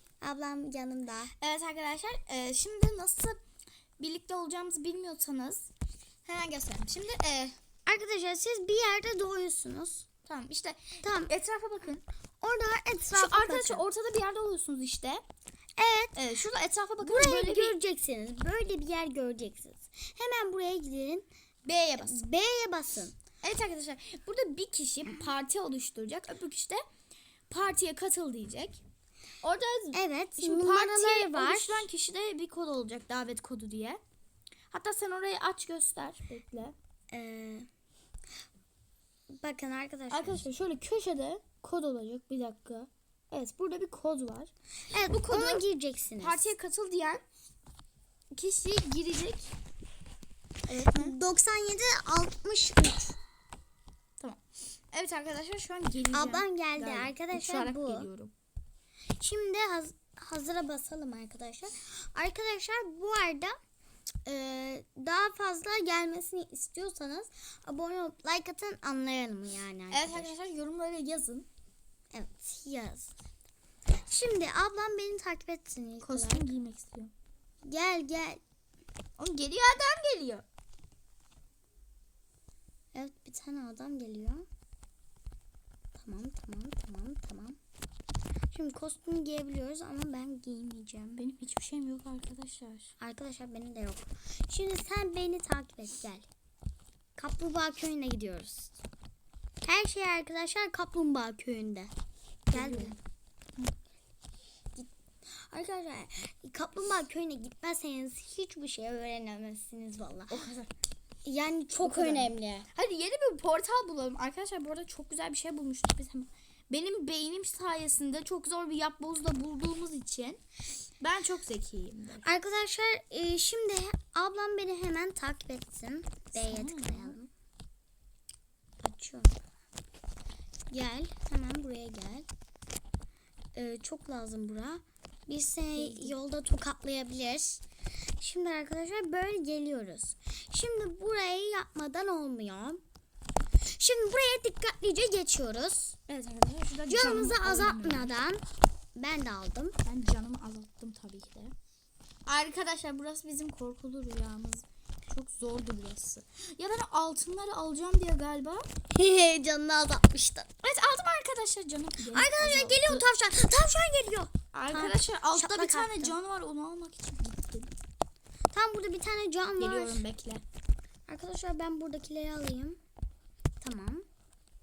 Ablam yanımda. Evet arkadaşlar e, şimdi nasıl birlikte olacağımızı bilmiyorsanız hemen göstereyim. Şimdi e, Arkadaşlar siz bir yerde doğuyorsunuz. tamam işte Tamam. etrafa bakın. Orada Şu etrafa arkadaşlar bakın. ortada bir yerde oluyorsunuz işte. Evet. E, şurada etrafa bakın. Burayı böyle bir göreceksiniz. Böyle bir yer göreceksiniz. Hemen buraya gidin. B'ye basın. B'ye basın. Evet arkadaşlar burada bir kişi parti oluşturacak. Öbür kişi de partiye katıl diyecek. Orada Evet. Şimdi numaraları parti var. oluşturan kişide bir kod olacak davet kodu diye. Hatta sen orayı aç göster. Bekle. Ee, bakın arkadaşlar. Arkadaşlar şöyle köşede kod olacak. Bir dakika. Evet burada bir kod var. Evet bu kodu gireceksiniz. Partiye katıl diyen kişi girecek. Evet. 97 63. Tamam. Evet arkadaşlar şu an geleceğim. Ablam geldi. Galiba. Arkadaşlar bu. geliyorum. Şimdi haz- hazıra basalım arkadaşlar. Arkadaşlar bu arada e, daha fazla gelmesini istiyorsanız abone olup like atın anlayalım yani Evet arkadaşlar. arkadaşlar yorumlara yazın. Evet yaz. Şimdi ablam beni takip etsin olarak. Kostüm giymek istiyorum. Gel gel. Oğlum geliyor adam geliyor. Evet bir tane adam geliyor. Tamam tamam tamam tamam. Şimdi kostüm giyebiliyoruz ama ben giymeyeceğim. Benim hiçbir şeyim yok arkadaşlar. Arkadaşlar benim de yok. Şimdi sen beni takip et gel. Kaplumbağa köyüne gidiyoruz. Her şey arkadaşlar Kaplumbağa köyünde. Gel? Arkadaşlar Kaplumbağa köyüne gitmezseniz hiçbir şey öğrenemezsiniz valla. O kadar. Yani çok önemli. Hadi yeni bir portal bulalım. Arkadaşlar bu arada çok güzel bir şey bulmuştuk biz hemen. Benim beynim sayesinde çok zor bir yapbozu da bulduğumuz için ben çok zekiyimdir. Arkadaşlar e, şimdi ablam beni hemen takip etsin. B'ye Sana tıklayalım. Açıyorum. Gel. Hemen buraya gel. E, çok lazım bura. Bir seni yolda tokatlayabilir. Şimdi arkadaşlar böyle geliyoruz. Şimdi burayı yapmadan olmuyor. Şimdi buraya dikkatlice geçiyoruz. Evet arkadaşlar şurada Canımızı azaltmadan ben de aldım. Ben canımı azalttım tabii ki de. Arkadaşlar burası bizim korkulu rüyamız. Çok zordu burası. Ya ben altınları alacağım diye galiba. Canını azaltmıştı. Evet aldım arkadaşlar canım. Arkadaşlar azalttı. geliyor tavşan. Tavşan geliyor. Arkadaşlar altta şaplak bir tane attı. can var onu almak için gittim. Tam burada bir tane can var. Geliyorum bekle. Arkadaşlar ben buradakileri alayım. Tamam.